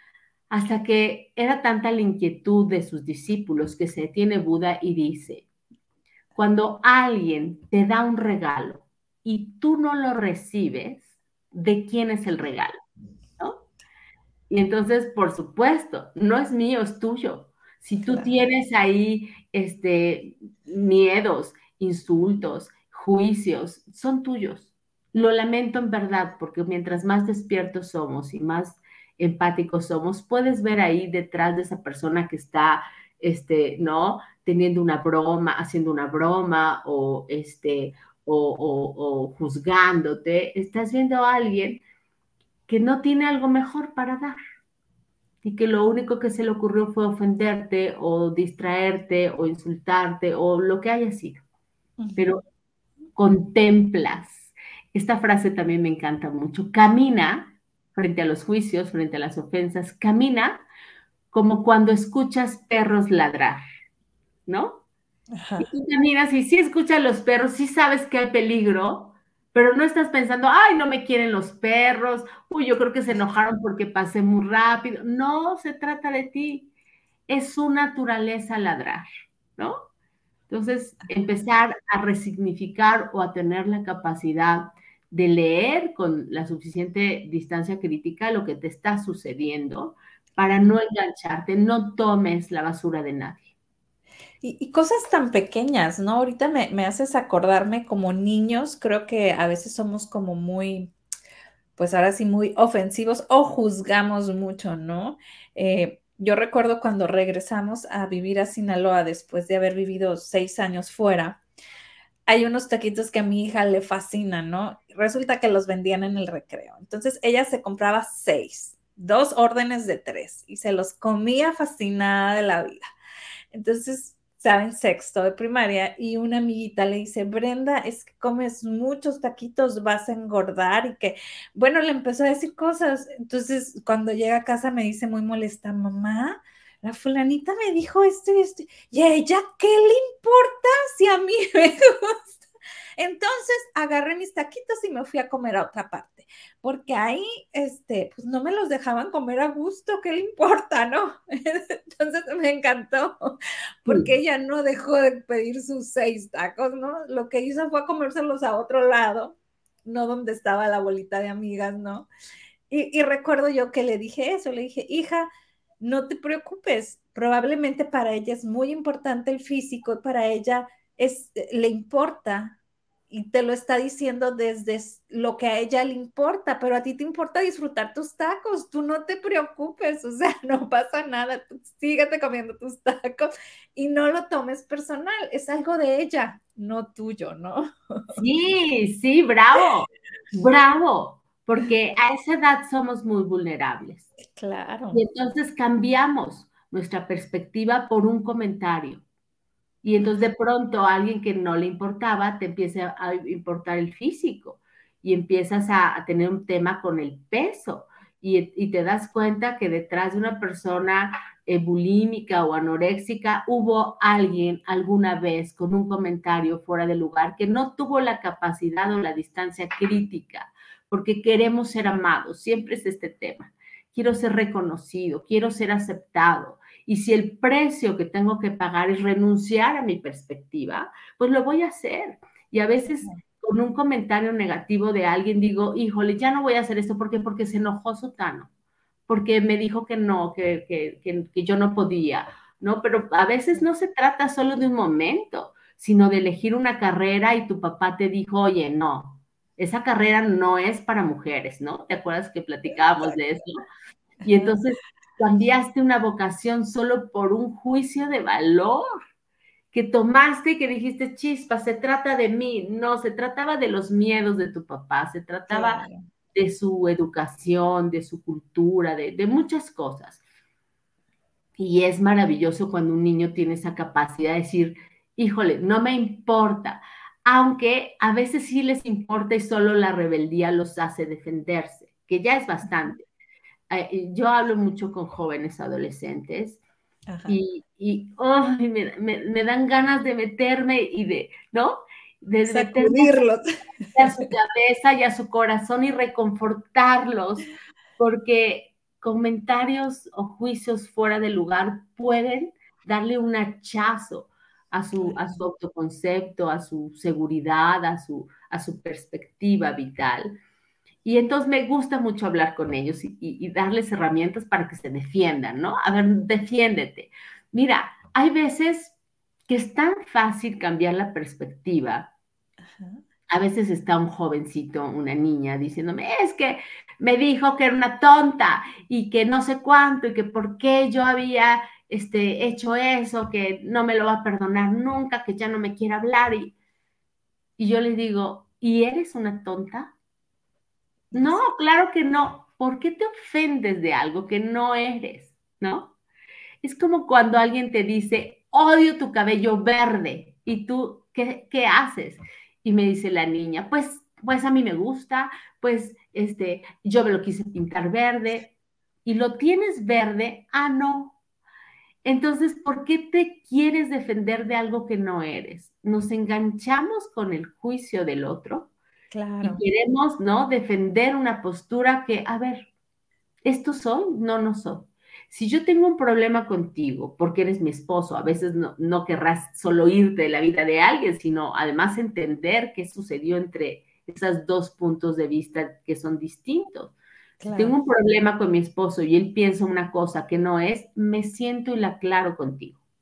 Hasta que era tanta la inquietud de sus discípulos que se detiene Buda y dice, cuando alguien te da un regalo y tú no lo recibes, ¿de quién es el regalo? Y entonces, por supuesto, no es mío, es tuyo. Si tú tienes ahí este, miedos, insultos, juicios, son tuyos. Lo lamento en verdad, porque mientras más despiertos somos y más empáticos somos, puedes ver ahí detrás de esa persona que está, este, ¿no? Teniendo una broma, haciendo una broma o, este, o, o juzgándote, estás viendo a alguien que no tiene algo mejor para dar y que lo único que se le ocurrió fue ofenderte o distraerte o insultarte o lo que haya sido. Pero contemplas. Esta frase también me encanta mucho. Camina frente a los juicios, frente a las ofensas, camina como cuando escuchas perros ladrar, ¿no? Y tú caminas y sí escuchas los perros, sí sabes que hay peligro, pero no estás pensando, ay, no me quieren los perros, uy, yo creo que se enojaron porque pasé muy rápido. No, se trata de ti. Es su naturaleza ladrar, ¿no? Entonces, empezar a resignificar o a tener la capacidad de leer con la suficiente distancia crítica lo que te está sucediendo para no engancharte, no tomes la basura de nadie. Y, cosas tan pequeñas, ¿no? Ahorita me, haces acordarme como niños, creo que a veces somos como muy, pues ahora sí, muy ofensivos o juzgamos mucho, ¿no? Eh, yo recuerdo cuando regresamos a vivir a Sinaloa después de haber vivido seis años fuera, hay unos taquitos que a mi hija le fascinan, ¿no? Resulta que los vendían en el recreo. Entonces ella se compraba seis, dos órdenes de tres y se los comía fascinada de la vida. Entonces estaba en sexto de primaria y una amiguita le dice, Brenda, es que comes muchos taquitos, vas a engordar y que, bueno, le empezó a decir cosas. Entonces, cuando llega a casa me dice muy molesta, mamá, la fulanita me dijo esto y esto, y ella, ¿qué le importa si a mí me gusta? Entonces agarré mis taquitos y me fui a comer a otra parte, porque ahí, este, pues no me los dejaban comer a gusto, ¿qué le importa, no? Entonces me encantó, porque ella no dejó de pedir sus seis tacos, ¿no? Lo que hizo fue comérselos a otro lado, no donde estaba la bolita de amigas, ¿no? Y, y recuerdo yo que le dije eso, le dije, hija, no te preocupes, probablemente para ella es muy importante el físico, para ella es, le importa y te lo está diciendo desde lo que a ella le importa, pero a ti te importa disfrutar tus tacos, tú no te preocupes, o sea, no pasa nada, tú síguete comiendo tus tacos y no lo tomes personal, es algo de ella, no tuyo, ¿no? Sí, sí, bravo, bravo, porque a esa edad somos muy vulnerables. Claro. Y entonces cambiamos nuestra perspectiva por un comentario. Y entonces de pronto a alguien que no le importaba te empieza a importar el físico y empiezas a, tener un tema con el peso y, te das cuenta que detrás de una persona eh, bulímica o anoréxica hubo alguien alguna vez con un comentario fuera de lugar que no tuvo la capacidad o la distancia crítica porque queremos ser amados, siempre es este tema. Quiero ser reconocido, quiero ser aceptado. Y si el precio que tengo que pagar es renunciar a mi perspectiva, pues lo voy a hacer. Y a veces con un comentario negativo de alguien digo, híjole, ya no voy a hacer esto. ¿Por qué? Porque se enojó Sotano, porque me dijo que no, que, que, que yo no podía, ¿no? Pero a veces no se trata solo de un momento, sino de elegir una carrera y tu papá te dijo, oye, no, esa carrera no es para mujeres, ¿no? ¿Te acuerdas que platicábamos de eso? Y entonces cambiaste una vocación solo por un juicio de valor que tomaste y que dijiste, chispa, se trata de mí. No, se trataba de los miedos de tu papá, se trataba de su educación, de su cultura, de, de muchas cosas. Y es maravilloso cuando un niño tiene esa capacidad de decir, híjole, no me importa aunque a veces sí les importa y solo la rebeldía los hace defenderse, que ya es bastante. Eh, yo hablo mucho con jóvenes adolescentes y, me, dan ganas de meterme y de, ¿no? De sacudirlos a su cabeza y a su corazón y reconfortarlos, porque comentarios o juicios fuera de lugar pueden darle un hachazo a su, a su autoconcepto, a su seguridad, a su, a su perspectiva vital. Y entonces me gusta mucho hablar con ellos y, darles herramientas para que se defiendan, ¿no? A ver, defiéndete. Mira, hay veces que es tan fácil cambiar la perspectiva. A veces está un jovencito, una niña, diciéndome, es que me dijo que era una tonta y que no sé cuánto y que por qué yo había este, hecho eso, que no me lo va a perdonar nunca, que ya no me quiere hablar. Y, y yo le digo, ¿y eres una tonta? No, claro que no. ¿Por qué te ofendes de algo que no eres? ¿No? Es como cuando alguien te dice, odio tu cabello verde. ¿Y tú qué, qué haces? Y me dice la niña, pues, pues a mí me gusta, pues este, yo me lo quise pintar verde. ¿Y lo tienes verde? Ah, no, entonces, ¿por qué te quieres defender de algo que no eres? Nos enganchamos con el juicio del otro claro. y queremos, ¿no? Defender una postura que, a ver, ¿esto soy? No, no soy. Si yo tengo un problema contigo, porque eres mi esposo, a veces no, no querrás solo irte de la vida de alguien, sino además entender qué sucedió entre esos dos puntos de vista que son distintos. Si tengo un problema con mi esposo y él piensa una cosa que no es, me siento y la aclaro contigo.